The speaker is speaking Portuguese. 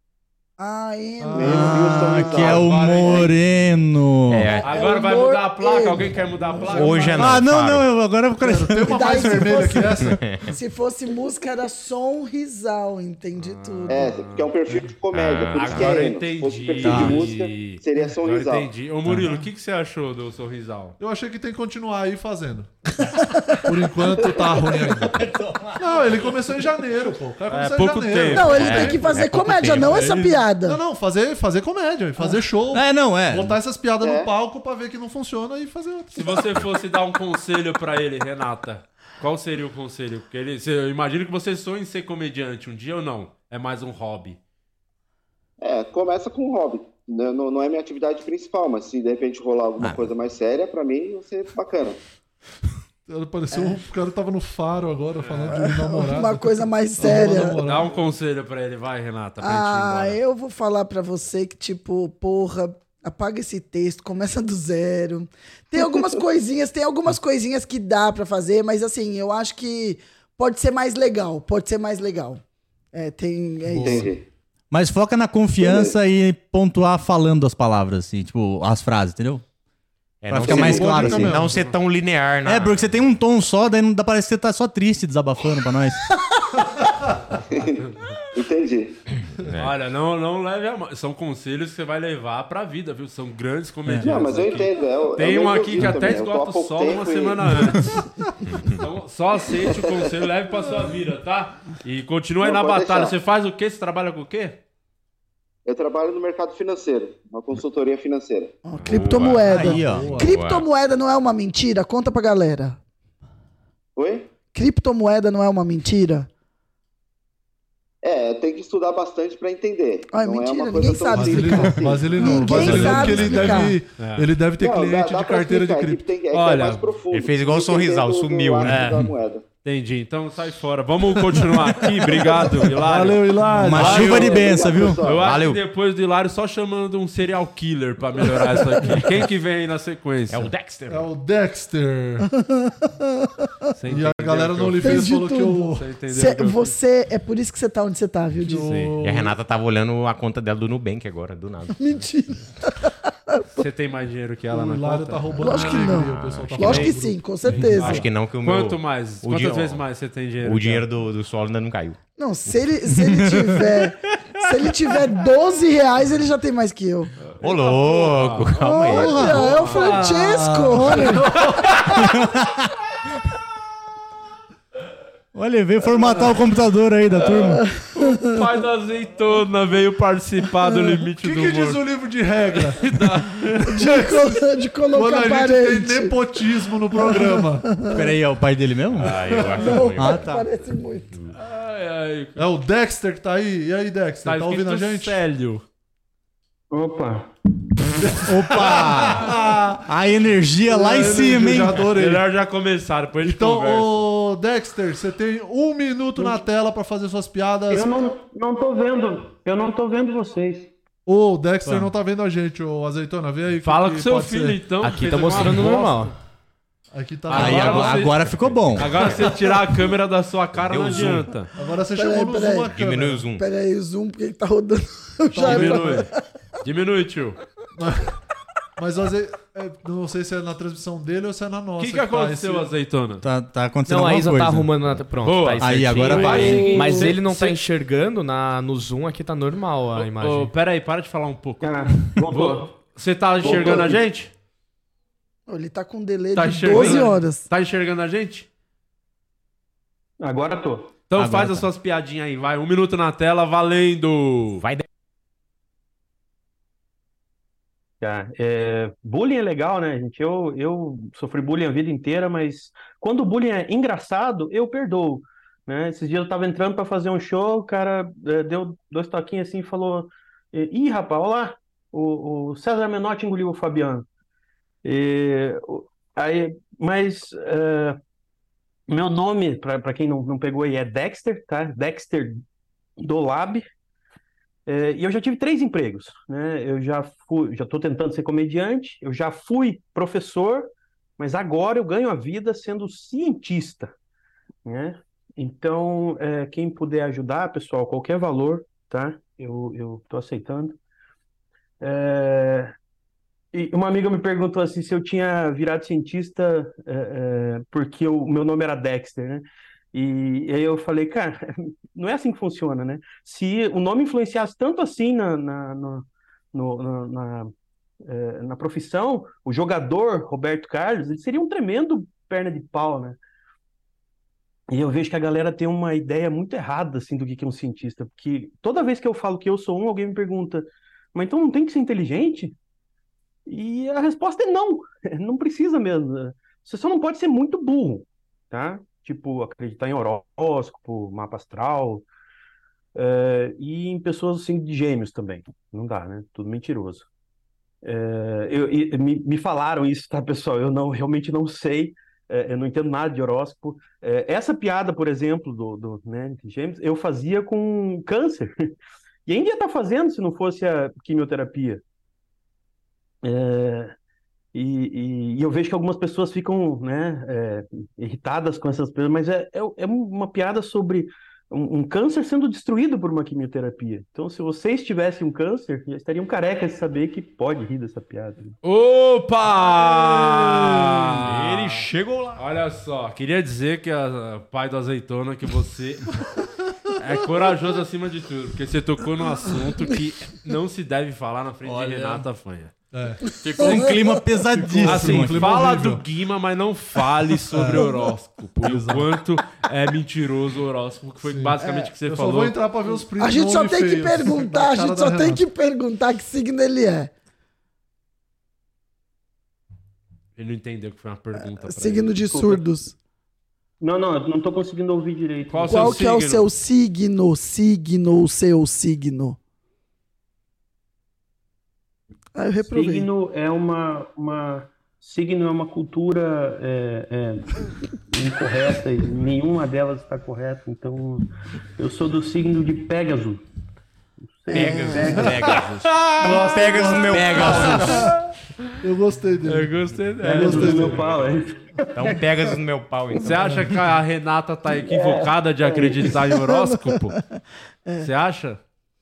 Ah, Eno. Ah, que é o Moreno. É. Agora vai mudar a placa? Alguém quer mudar a placa? Hoje é não, Ah, não, não, eu- agora eu quero. Tem E daí, se fosse- essa. Se fosse música, era sonrisal, entendi tudo. É, porque é um perfil de comédia, por isso que Ah. agora é eu Eno. Se fosse entendi. perfil de música, seria um Sorrisal. Agora eu entendi. Ô Murilo, o que, que você achou do Sorrisal? Eu achei que tem que continuar aí fazendo. Por enquanto tá ruim ainda. Não, ele começou em janeiro, pô. Tá O cara É, começou pouco em janeiro. tempo. Não, ele É, tem que fazer é pouco comédia, tempo. não essa piada. Não, não, fazer, fazer comédia, fazer show. É, não, é. Botar essas piadas É. no palco pra ver que não funciona e fazer outro. Se você fosse dar um conselho pra ele, Renata, qual seria o conselho? Porque ele, você- eu imagino que você sonha em ser comediante um dia ou não? É mais um hobby. É, começa com o hobby. Não, não- não é minha atividade principal, mas se de repente rolar alguma Ah. coisa mais séria, pra mim vai ser bacana. Ela pareceu um cara que tava no faro agora falando de namorado. Uma coisa mais séria. Dá um conselho pra ele, vai, Renata. Pra Ah, Tá gente ir embora. eu vou falar pra você que, tipo, porra, apaga esse texto, começa do zero. Tem algumas coisinhas, tem algumas coisinhas que dá pra fazer, mas assim, eu acho que pode ser mais legal, pode ser mais legal. É, tem. É isso. Mas foca na confiança e pontuar falando as palavras, assim, tipo, as frases, entendeu? É, pra não ficar ser- mais claro. Assim. Não ser tão linear, né? É, porque você tem um tom só, daí não dá, parece que você tá só triste desabafando pra nós. Entendi. Olha, não, não leve a mão. São conselhos que você vai levar pra vida, viu? São grandes comediantes. Não, mas eu aqui. entendo, é o- é Tem o um meu aqui perfil que até também, eu tô há esgota o pouco solo uma tempo e- semana antes. Então, só aceite o conselho, leve pra sua vida, tá? E continua aí Não, na pode batalha. deixar. Você faz o quê? Você trabalha com o quê? Eu trabalho no mercado financeiro, uma consultoria financeira. Criptomoeda. Aí, ó. Criptomoeda não é uma mentira? Conta pra galera. Oi? Criptomoeda não é uma mentira? É, tem que estudar bastante pra entender. Ah, é não é mentira, uma coisa ninguém tão sabe simples explicar. assim. Mas ele não, Ninguém mas ele não, sabe porque ele explicar. deve- É. ele deve ter cliente de pra carteira de explicar, cripto. é que tem- é que é Olha, mais profundo, ele fez igual o tem que entender Sorrisal, do- do sumiu, lado né? da É. moeda. Entendi, então sai fora. Vamos continuar aqui. Obrigado, Hilário. Valeu, Hilário. Uma Valeu. chuva de benção, viu? Eu acho Valeu. que depois do Hilário só chamando um serial killer pra melhorar isso aqui. Quem que vem aí na sequência? É o Dexter. É o Dexter. e entendeu a galera o que no eu OnlyFans fiz. falou que eu... Você entendeu Cê- o que eu fiz. você, é por isso que você tá onde você tá, viu, Di? E a Renata tava olhando a conta dela do Nubank agora, do nada. Mentira. Você tem mais dinheiro que ela O na Hilário conta? tá roubando Lógico que dinheiro, não. o pessoal tá Lógico que sim, com certeza. Acho que não, que o meu... Quanto mais? o Quantas dinhe- vezes mais você tem dinheiro? O dinheiro do, do solo ainda não caiu. Não, se ele, se ele tiver. se ele tiver 12 reais, ele já tem mais que eu. Ô, louco! Calma aí. Olha, é o Francesco, Ah. olha. Olha, veio formatar o computador aí da turma. O pai da azeitona veio participar do limite do O que humor. diz o livro de regra? De, colo- de Quando colocar a gente parente. tem nepotismo no programa. Peraí, é o pai dele mesmo? Ah, eu acho Não, ruim. Ah, tá. Parece muito. É o Dexter que tá aí. E aí, Dexter, tá, ouvindo a gente? Célio. Opa. Opa! A energia lá em Eu cima, hein? já adorei. Melhor já começar, depois a gente conversa. Então, ô, Dexter, você tem um minuto na tela pra fazer suas piadas. Eu não, não tô vendo. Eu não tô vendo vocês. Ô, o Dexter não tá vendo a gente, ô Azeitona. Vê aí. Fala que com seu pode filho, ser. então. Aqui fez tá alguma mostrando bosta. normal. Aqui tá Aí, normal. agora, agora ficou bom. Agora você tirar a câmera da sua cara não Deu zoom. adianta. Agora você Peraí, chamou no peraí. Zoom a câmera. o zoom. Pera aí, o zoom, porque ele tá rodando. Já Diminui. Diminui, tio. Mas o Azei... é, não sei se é na transmissão dele ou se é na nossa. O que, que tá aconteceu, esse- azeitona? Tá, tá acontecendo Não, a alguma Isa coisa. tá arrumando na. Pronto, Boa. tá Aí, certinho. agora vai. Mas ele não tá Cê- enxergando na, no zoom aqui, tá normal a imagem. Ô, pera aí, para de falar um pouco. voltou. Você tá enxergando a gente? Ele tá com um delay Tá de enxergando? 12 horas. Tá enxergando a gente? Agora tô. Então Agora faz tá. as suas piadinhas aí, vai. Um minuto na tela, valendo. Vai. Tá. É, bullying é legal, né, gente? Eu, eu sofri bullying a vida inteira, mas quando o bullying é engraçado, eu perdoo, né? Esses dias eu tava entrando pra fazer um show, o cara é, deu dois toquinhos assim e falou: Ih, rapaz, olha lá, o, o César Menotti engoliu o Fabiano. E, o- aí, mas é, meu nome, pra pra quem não, não pegou aí, é Dexter, tá? Dexter do Lab. É, e eu já tive três empregos, né? Eu já fui, já estou tentando ser comediante, eu já fui professor, mas agora eu ganho a vida sendo cientista, né? Então, é, quem puder ajudar, pessoal, qualquer valor, tá? eu, eu tô aceitando. É, e uma amiga me perguntou assim se eu tinha virado cientista é, é, porque o meu nome era Dexter, né? E, aí eu falei, cara, não é assim que funciona, né? Se o nome influenciasse tanto assim na, na, no- no- na, na, eh, na profissão, o jogador Roberto Carlos, ele seria um tremendo perna de pau, né? E eu vejo que a galera tem uma ideia muito errada assim do que que é um cientista, porque toda vez que eu falo que eu sou um, alguém me pergunta, mas então não tem que ser inteligente? E a resposta é não, não precisa mesmo. Você só não pode ser muito burro, tá? Tipo, acreditar em horóscopo, mapa astral, eh, e em pessoas assim de gêmeos também. Não dá, né? Tudo mentiroso. Eh, eu, e- me, me falaram isso, tá, pessoal? Eu não realmente não sei, eh, eu não entendo nada de horóscopo. Eh, essa piada, por exemplo, do, do né, de gêmeos, eu fazia com câncer. E ainda ia estar fazendo se não fosse a quimioterapia. É, e, e- e eu vejo que algumas pessoas ficam, né, é, irritadas com essas coisas, mas é, é, é uma piada sobre um, um câncer sendo destruído por uma quimioterapia. Então, se vocês tivessem um câncer, já estariam carecas de saber que pode rir dessa piada. né? Opa! Ele chegou lá. Olha só, queria dizer que a, a pai do azeitona que você é corajoso acima de tudo, porque você tocou num assunto que não se deve falar na frente Olha. de Renata Fanha. É. Ficou um clima pesadíssimo. Assim, Um clima fala horrível. do Guima, mas não fale sobre É. horóscopo. E o Exato. quanto é mentiroso o horóscopo, que foi basicamente o que você É, eu só falou. vou entrar pra ver os A gente só tem que perguntar, a gente só tem que perguntar que signo ele é. Ele não entendeu que foi uma pergunta. pra Signo ele. de Desculpa. surdos. Não, não, eu não tô conseguindo ouvir direito. Qual o Qual que é o seu signo? Signo, o seu signo. Ah, eu reprovei. Signo é uma, uma signo é uma cultura é, é, incorreta e nenhuma delas está correta. Então eu sou do signo de Pégaso. É, Pegasus. É. Pegasus. Nossa, É, Pegasus, meu Pegasus. Eu gostei dele. Eu gostei dele. Pegasus no meu pau, é. Então Pegasus no meu pau, então. Você acha que a Renata É. tá equivocada de acreditar em horóscopo? É. Você acha?